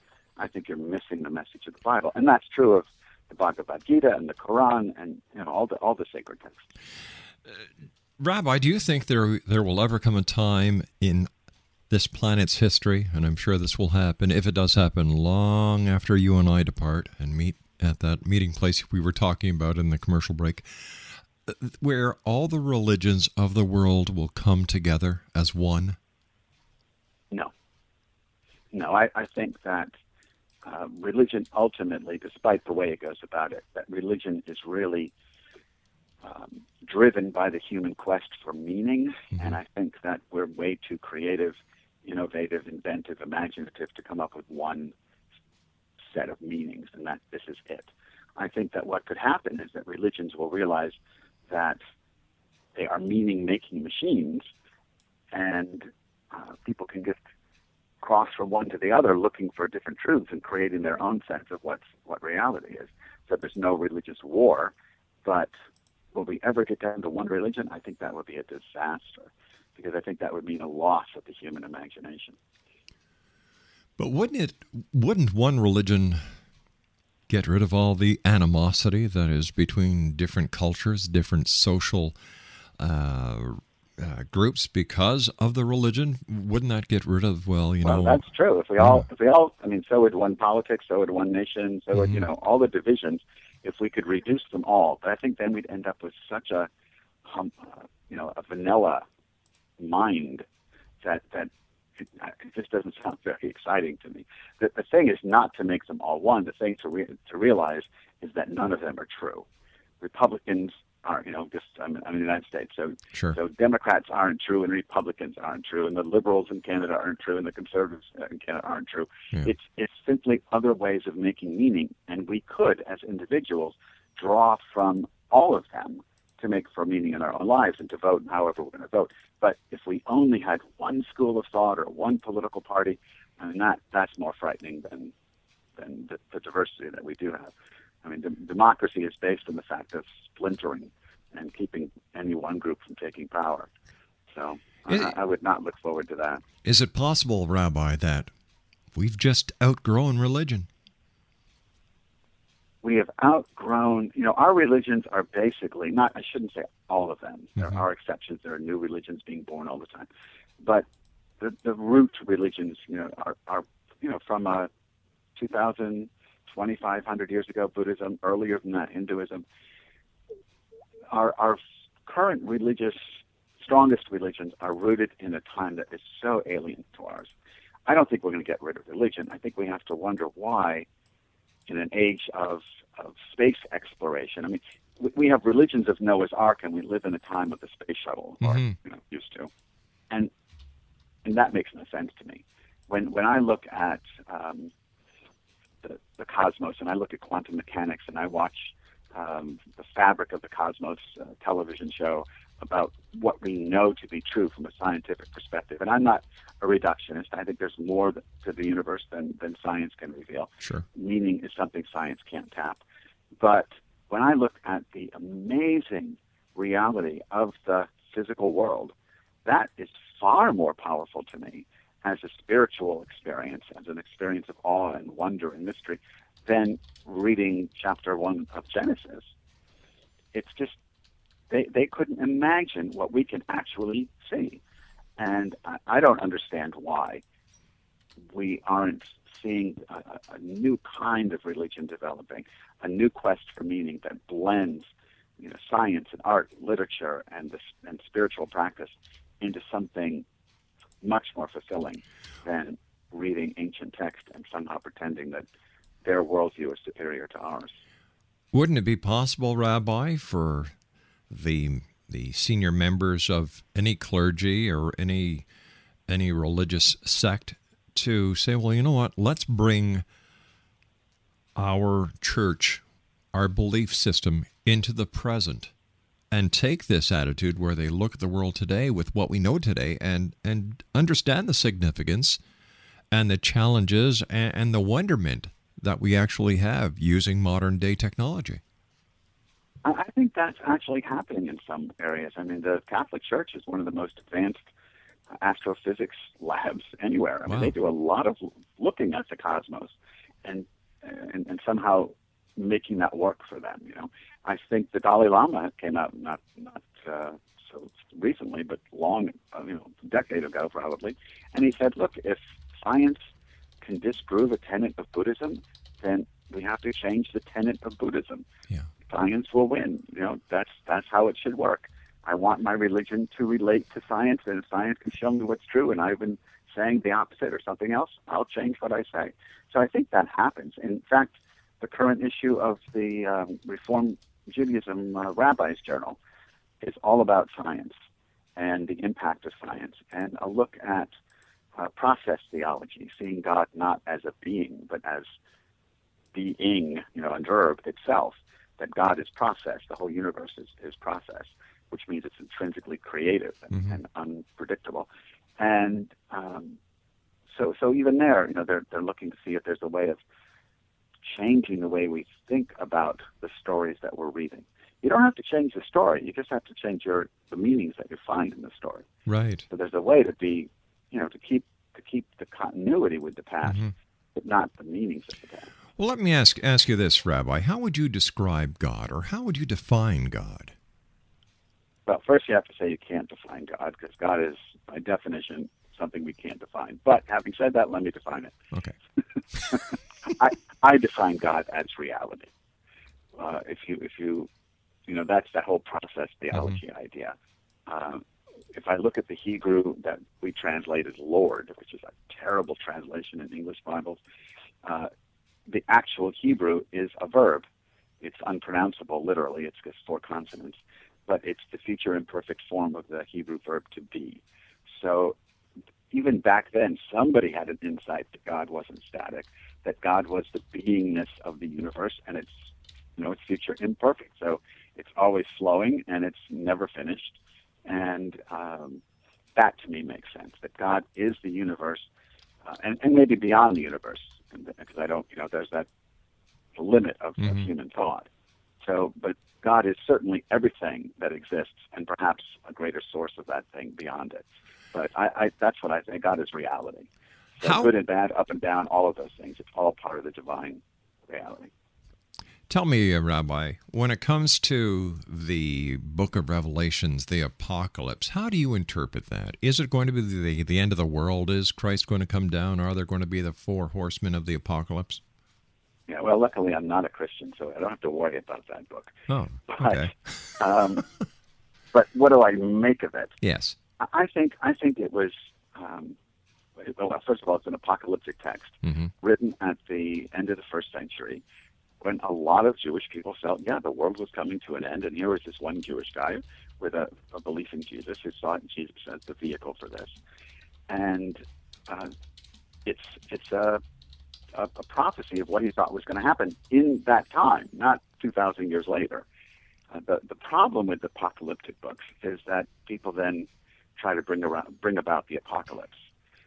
I think you're missing the message of the Bible, and that's true of the Bhagavad Gita and the Quran and you know all the all the sacred texts. Uh, Rabbi, do you think there there will ever come a time in this planet's history, and I'm sure this will happen if it does happen long after you and I depart and meet at that meeting place we were talking about in the commercial break, where all the religions of the world will come together as one? No. No, I, I think that uh, religion ultimately, despite the way it goes about it, that religion is really um, driven by the human quest for meaning. Mm-hmm. And I think that we're way too creative, innovative, inventive, imaginative to come up with one set of meanings, and that this is it. I think that what could happen is that religions will realize that they are meaning making machines, and uh, people can just cross from one to the other looking for different truths and creating their own sense of what's what reality is. So there's no religious war, but will we ever get down to one religion? I think that would be a disaster because I think that would mean a loss of the human imagination. But wouldn't it wouldn't one religion get rid of all the animosity that is between different cultures, different social uh, uh, groups because of the religion? Wouldn't that get rid of well, you well, know? that's true. If we all, if we all, I mean, so would one politics, so would one nation, so would you Mhm. know all the divisions. If we could reduce them all, but I think then we'd end up with such a, hum, uh, you know, a vanilla mind that that it, it just doesn't sound very exciting to me. The, the thing is not to make them all one. The thing to re- to realize is that none of them are true. Republicans are, you know, just I'm, I'm in the United States, so Sure. so Democrats aren't true, and Republicans aren't true, and the liberals in Canada aren't true, and the conservatives uh, in Canada aren't true. Yeah. It's it's simply other ways of making meaning, and we could, as individuals, draw from all of them to make for meaning in our own lives and to vote however we're going to vote. But if we only had one school of thought or one political party, I mean that that's more frightening than than the, the diversity that we do have. I mean, dem- democracy is based on the fact of splintering and keeping any one group from taking power. So Is I, it- I would not look forward to that. Is it possible, Rabbi, that we've just outgrown religion? We have outgrown, you know, our religions are basically not, I shouldn't say all of them. There are exceptions. There are new religions being born all the time. But the, the root religions, you know, are, are you know, from uh, 2,000, 2,500 years ago, Buddhism, earlier than that, Hinduism. Our, our current religious, strongest religions are rooted in a time that is so alien to ours. I don't think we're going to get rid of religion. I think we have to wonder why in an age of, of space exploration. I mean, we- we have religions of Noah's Ark, and we live in a time of the space shuttle, or Mhm. you know, used to, and and that makes no sense to me. When when I look at um, the, the cosmos, and I look at quantum mechanics, and I watch um, the fabric of the cosmos uh, television show about what we know to be true from a scientific perspective. And I'm not a reductionist. I think there's more to the universe than, than science can reveal. Sure. Meaning is something science can't tap. But when I look at the amazing reality of the physical world, that is far more powerful to me as a spiritual experience, as an experience of awe and wonder and mystery, than reading chapter one of Genesis. It's just they they couldn't imagine what we can actually see, and I, I don't understand why we aren't seeing a, a- new kind of religion developing, a new quest for meaning that blends, you know, science and art, literature, and the, and spiritual practice into something much more fulfilling than reading ancient text and somehow pretending that their worldview is superior to ours. Wouldn't it be possible, Rabbi, for the the senior members of any clergy or any any religious sect to say, well, you know what? Let's bring our church, our belief system into the present and take this attitude where they look at the world today with what we know today and and understand the significance and the challenges and, and the wonderment that we actually have using modern day technology. I I think that's actually happening in some areas. I mean, the Catholic Church is one of the most advanced astrophysics labs anywhere. I mean, Wow. they do a lot of looking at the cosmos, and and, and somehow making that work for them. You know, I think the Dalai Lama came out not not uh, so recently, but long, uh, you know, a decade ago probably, and he said, look, if science can disprove a tenet of Buddhism, then we have to change the tenet of Buddhism. Yeah. Science will win. You know, that's that's how it should work. I want my religion to relate to science, and if science can show me what's true, and I've been saying the opposite or something else, I'll change what I say. So I think that happens. In fact, the current issue of the um, Reform Judaism uh, Rabbis Journal is all about science and the impact of science, and a look at uh, process theology, seeing God not as a being, but as being, you know, a verb itself, that God is process, the whole universe is, is process, which means it's intrinsically creative and, Mhm. and unpredictable. And um, so, so even there, you know, they're, they're looking to see if there's a way of changing the way we think about the stories that we're reading. You don't have to change the story; you just have to change your the meanings that you find in the story. Right. So there's a way to be, you know, to keep to keep the continuity with the past, Mhm. but not the meanings of the past. Well, let me ask ask you this, Rabbi. How would you describe God, or how would you define God? Well, first you have to say you can't define God because God is, by definition, something we can't define. But having said that, let me define it. Okay. I, I define God as reality. Uh, if you if you you know that's that whole process theology idea. Um, if I look at the Hebrew that we translate as Lord, which is a terrible translation in English Bibles, uh, the actual Hebrew is a verb. It's unpronounceable literally. It's just four consonants, but it's the future imperfect form of the Hebrew verb to be. So even back then, somebody had an insight that God wasn't static, that God was the beingness of the universe, and it's you know it's future imperfect. So it's always flowing and it's never finished, and um, that to me makes sense. That God is the universe, uh, and and maybe beyond the universe, because I don't you know there's that limit of, of Mhm. human thought. So, but God is certainly everything that exists, and perhaps a greater source of that thing beyond it. But I, I that's what I think. God is reality. So How- good and bad, up and down, all of those things. It's all part of the divine reality. Tell me, uh, Rabbi, when it comes to the book of Revelations, the apocalypse, how do you interpret that? Is it going to be the, the end of the world? Is Christ going to come down? Are there going to be the four horsemen of the apocalypse? Yeah. Well, luckily I'm not a Christian, so I don't have to worry about that book. Oh, But, okay. um, but what do I make of it? Yes. I- think I think it was. Um, well, first of all, it's an apocalyptic text hmm written at the end of the first century, when a lot of Jewish people felt, yeah, the world was coming to an end, and here was this one Jewish guy with a, a belief in Jesus who saw Jesus as the vehicle for this, and uh, it's it's a, a a prophecy of what he thought was going to happen in that time, not two thousand years later. Uh, the the problem with apocalyptic books is that people then try to bring around bring about the apocalypse.